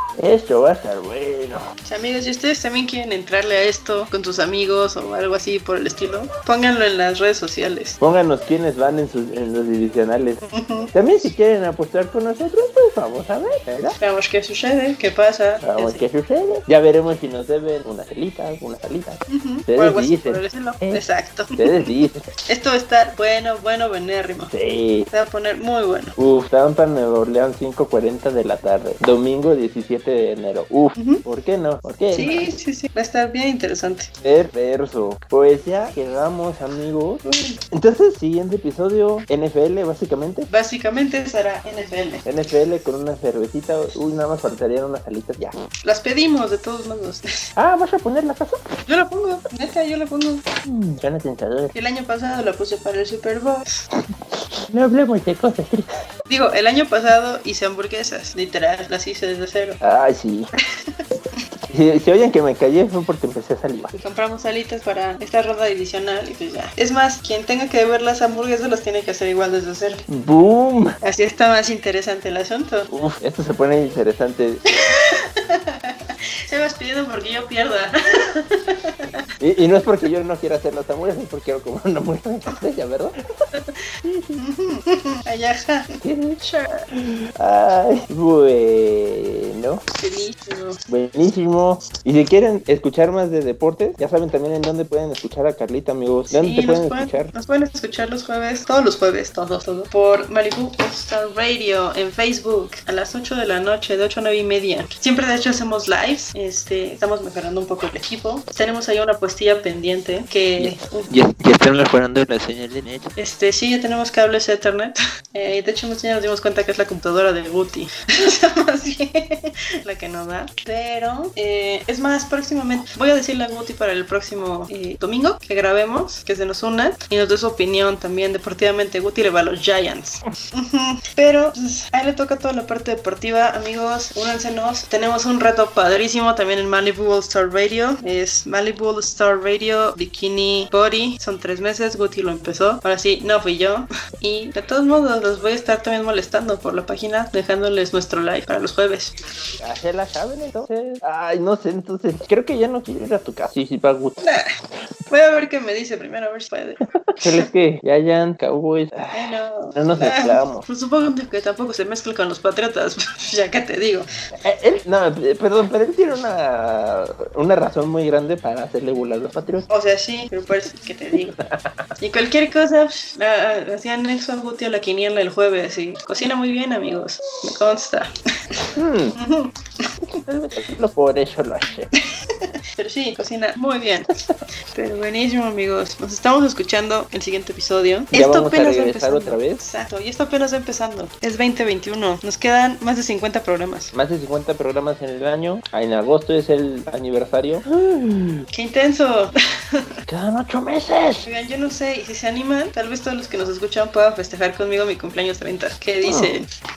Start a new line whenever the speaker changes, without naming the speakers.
Esto va a estar bueno.
O sea, amigos, si ustedes también quieren entrarle a esto con tus amigos o algo así por el estilo, pónganlo en las redes sociales.
Pónganos quiénes van en, sus, en los divisionales.
Ujú.
También si quieren apostar con nosotros, pues vamos a ver, ¿verdad?
Veamos qué sucede, qué pasa.
Vamos
así.
qué sucede. Ya veremos si nos deben unas alitas, unas alitas.
Ujú,
Ustedes
o algo así
dicen.
por el estilo.
Eh.
Exacto.
Ustedes dicen.
Esto va a estar bueno, bueno, venérrimo.
Sí.
Se va a poner muy bueno.
Uf, Tampa, Nueva Orleans, 5.40 de la tarde. Domingo 17 de enero. Uf,
Ujú.
¿por qué no? ¿Por qué?
Sí, sí, sí. Va a estar bien interesante.
Perverso. Pues ya quedamos, amigos. Entonces, siguiente episodio, NFL, básicamente.
Básicamente será NFL.
NFL con una cervecita. Uy, nada más faltarían unas alitas ya.
Las pedimos de todos modos.
Ah, ¿vas a poner la casa?
Yo la pongo, neta, yo la pongo.
Mm, suena tentador.
El año pasado la puse para el Super Bowl.
No hablemos de cosas tristes.
Digo, el año pasado hice hamburguesas, literal, las hice desde cero.
Ay, sí. Si, si oyen que me callé fue porque empecé a salir.
Y compramos alitas para esta ronda divisional y pues ya. Es más, quien tenga que ver las hamburguesas las tiene que hacer igual desde cero.
¡Boom!
Así está más interesante el asunto.
Uf, esto se pone interesante.
Se vas pidiendo porque yo pierda.
Y, y no es porque yo no quiera hacer las hamburguesas, es porque quiero comer una hamburguesa de costilla, ¿verdad?
Allá, ja. Sure.
Ay, bueno.
Buenísimo.
Buenísimo. Y si quieren escuchar más de deportes, ya saben también en dónde pueden escuchar a Carlita, amigos. ¿Dónde
Sí,
te pueden
nos, pueden,
escuchar?
nos pueden escuchar los jueves, todos los jueves, todos, todos, por Malibu Star Radio en Facebook a las 8 de la noche, de 8 a 9 y media. Siempre, de hecho, hacemos lives. Este, estamos mejorando un poco el equipo. Tenemos ahí una puestilla pendiente que.
Ya, ya están mejorando la señal de net.
Este, sí, ya tenemos cables Ethernet. Eh, de hecho, ya nos dimos cuenta que es la computadora de Guti. o sea, más bien la que no da. Pero, eh, es más, próximamente voy a decirle a Guti para el próximo eh, domingo que grabemos, que se nos una y nos dé su opinión también deportivamente. Guti le va a los Giants. Ujú. Pero pues, ahí le toca toda la parte deportiva, amigos. Únansenos. Tenemos un reto padrísimo también en Malibu All Star Radio. Es Malibu All Star Radio Bikini Body. Son tres meses. Guti lo empezó. Ahora sí, no fui yo. Y de todos modos, los voy a estar también molestando por la página, dejándoles nuestro like para los jueves.
Ah, se la saben entonces. Ay, no sé, entonces creo que ya no quiero ir a tu casa. Sí, sí, para gusto.
Nah, Voy a ver qué me dice primero, a ver si puede.
¿Crees que ya hayan Cowboys? Ah,
Bueno,
No nos
nah,
mezclamos.
pues supongo que tampoco se mezcla con los patriotas, ya que te digo.
eh, Él, no, eh, perdón, pero él tiene una, una razón muy grande para hacerle volar a los Patriots.
O sea, sí, pero por eso es que te digo. Y cualquier cosa, pf, la- hacían nexo a Guti a la quiniela el jueves y cocina muy bien, amigos. Me consta.
Hmm, tal vez Por eso lo hace.
Pero sí, cocina muy bien. Pero buenísimo, amigos. Nos estamos escuchando el siguiente episodio.
Ya vamos a regresar otra vez.
Exacto, y esto apenas va empezando. Es 2021. Nos quedan más de 50 programas.
Más de 50 programas en el año. Ah, En agosto es el aniversario. Mm.
¡Qué intenso!
¡Quedan ocho meses!
Oigan, yo no sé, y si se animan, tal vez todos los que nos escuchan puedan festejar conmigo mi cumpleaños 30. ¿Qué dicen?